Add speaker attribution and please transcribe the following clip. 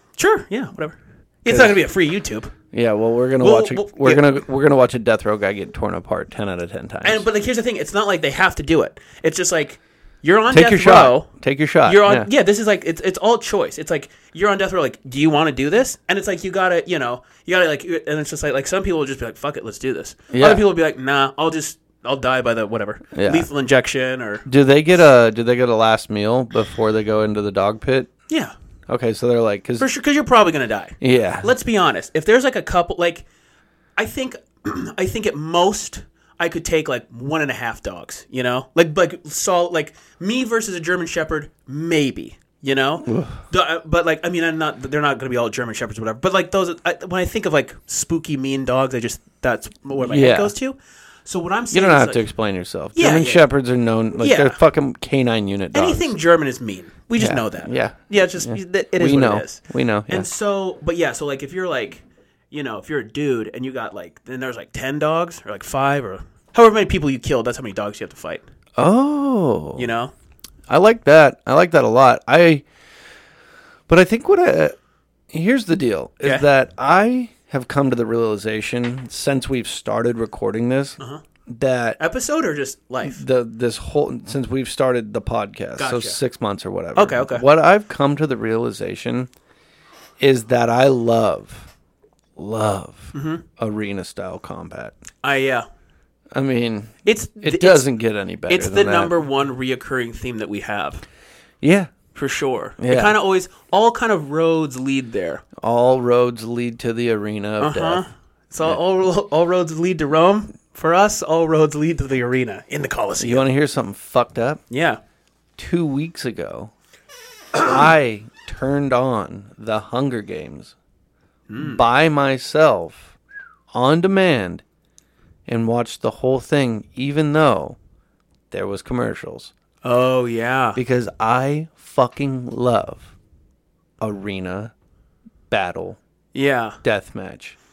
Speaker 1: Sure, yeah, whatever. It's not going to be a free YouTube.
Speaker 2: Yeah. Well, we're gonna
Speaker 1: Well,
Speaker 2: watch. A,
Speaker 1: well,
Speaker 2: we're
Speaker 1: yeah.
Speaker 2: gonna we're gonna watch a death row guy get torn apart ten out of ten times.
Speaker 1: And but like here's the thing, it's not like they have to do it. It's just like you're on
Speaker 2: Take
Speaker 1: death
Speaker 2: your shot.
Speaker 1: row.
Speaker 2: Take your shot.
Speaker 1: You're on yeah.
Speaker 2: Yeah.
Speaker 1: this is like it's it's all choice. It's like you're on death row like do you want to do this? And it's like you got to, you know, you got to like and it's just like like some people will just be like fuck it, let's do this.
Speaker 2: Yeah.
Speaker 1: Other people will be like nah, I'll just I'll die by the whatever.
Speaker 2: Yeah.
Speaker 1: Lethal injection or
Speaker 2: do they get a Do they get a last meal before they go into the dog pit?
Speaker 1: yeah.
Speaker 2: Okay, so they're like,
Speaker 1: For
Speaker 2: because
Speaker 1: sure cuz you're probably going to die.
Speaker 2: yeah,
Speaker 1: Let's be honest. If there's like a couple like I think I think at most I could take like one and a half dogs, you know? Like like sol like me versus a German shepherd maybe, you know? Do- uh, but like I mean I'm not they're not going to be all German shepherds or whatever. But like those I, when I think of like spooky mean dogs, I just that's where my
Speaker 2: Yeah.
Speaker 1: head goes to. So what I'm saying
Speaker 2: you don't
Speaker 1: is
Speaker 2: have
Speaker 1: like,
Speaker 2: to explain yourself.
Speaker 1: Yeah,
Speaker 2: German
Speaker 1: yeah.
Speaker 2: shepherds are known like
Speaker 1: Yeah.
Speaker 2: they're fucking canine unit dogs.
Speaker 1: anything German is mean. We just
Speaker 2: Yeah.
Speaker 1: know that.
Speaker 2: Yeah.
Speaker 1: Yeah, it's just that it is
Speaker 2: We
Speaker 1: what
Speaker 2: know.
Speaker 1: it is.
Speaker 2: We know, yeah.
Speaker 1: And so, but yeah, so like if you're like, you know, if you're a dude and you got like, then there's like 10 dogs or like five or however many people you killed, that's how many dogs you have to fight,
Speaker 2: Oh,
Speaker 1: you know?
Speaker 2: I like that. I like that a lot. I, but I think what I, here's the deal is
Speaker 1: Yeah.
Speaker 2: that I have come to the realization since we've started recording this
Speaker 1: Uh-huh.
Speaker 2: that
Speaker 1: Episode or just life?
Speaker 2: the this whole since we've started the podcast, so
Speaker 1: Gotcha.
Speaker 2: six months or whatever.
Speaker 1: Okay, okay.
Speaker 2: What I've come to the realization is that I love love
Speaker 1: Mm-hmm.
Speaker 2: arena style combat.
Speaker 1: I, yeah.
Speaker 2: I mean,
Speaker 1: It's,
Speaker 2: it
Speaker 1: it's-
Speaker 2: doesn't get any better.
Speaker 1: It's,
Speaker 2: than
Speaker 1: the
Speaker 2: that.
Speaker 1: number one reoccurring theme that we have.
Speaker 2: Yeah,
Speaker 1: For sure, it
Speaker 2: Yeah.
Speaker 1: kind of always all kind of roads lead there.
Speaker 2: all roads lead to the arena of
Speaker 1: Huh?
Speaker 2: death.
Speaker 1: So all all roads lead to Rome. For us, all roads lead to the arena in the Colosseum.
Speaker 2: You want to hear something fucked up?
Speaker 1: yeah,
Speaker 2: Two weeks ago, I turned on The Hunger Games by myself on demand and watched the whole thing, even though there was commercials,
Speaker 1: Oh yeah.
Speaker 2: because I fucking love arena battle
Speaker 1: Yeah.
Speaker 2: deathmatch.